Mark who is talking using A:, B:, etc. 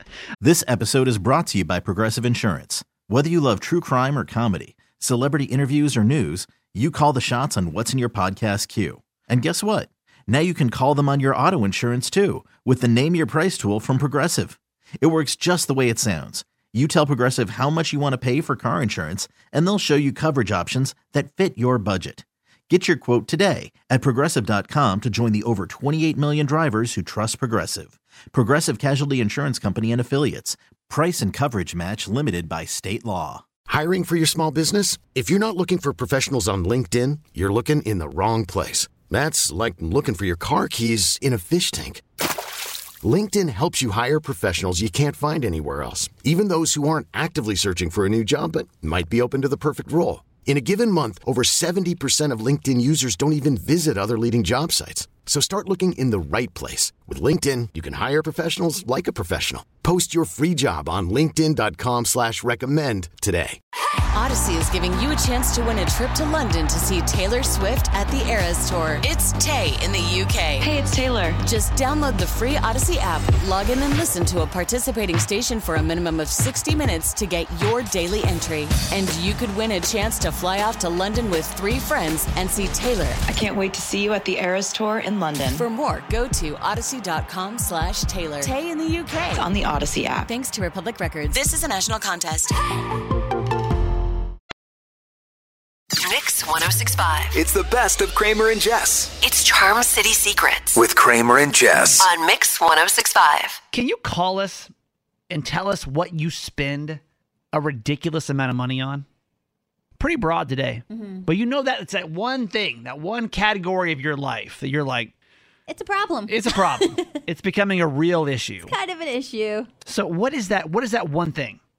A: This episode is brought to you by Progressive Insurance. Whether you love true crime or comedy, celebrity interviews or news, you call the shots on what's in your podcast queue. And guess what? Now you can call them on your auto insurance too with the Name Your Price tool from Progressive. It works just the way it sounds. You tell Progressive how much you want to pay for car insurance, and they'll show you coverage options that fit your budget. Get your quote today at progressive.com to join the over 28 million drivers who trust Progressive. Progressive Casualty Insurance Company and Affiliates. Price and coverage match limited by state law.
B: Hiring for your small business? If you're not looking for professionals on LinkedIn, you're looking in the wrong place. That's like looking for your car keys in a fish tank. LinkedIn helps you hire professionals you can't find anywhere else, even those who aren't actively searching for a new job but might be open to the perfect role. In a given month, over 70% of LinkedIn users don't even visit other leading job sites. So start looking in the right place. With LinkedIn, you can hire professionals like a professional. Post your free job on linkedin.com slash recommend today.
C: Audacy is giving you a chance to win a trip to London to see Taylor Swift at the Eras Tour. It's Tay in the UK. Hey, it's Taylor. Just download the free Audacy app, log in and listen to a participating station for a minimum of 60 minutes to get your daily entry. And you could win a chance to fly off to London with three friends and see Taylor.
D: I can't wait to see you at the Eras Tour in London.
C: For more, go to audacy.com slash Taylor. Tay in the UK.
D: It's on the Audacy app.
C: Thanks to Republic Records. This is a national contest.
E: Mix 1065.
F: It's the best of Kramer and Jess.
E: It's Charm City Secrets
F: With Kramer and Jess.
E: on Mix 1065.
G: Can you call us and tell us what you spend a ridiculous amount of money on? Pretty broad today. Mm-hmm. But you know that it's that one thing, that one category of your life that you're like,
H: It's a problem.
G: it's a problem. it's becoming a real issue.
H: kind of an issue.
G: So what is that? What is that one thing?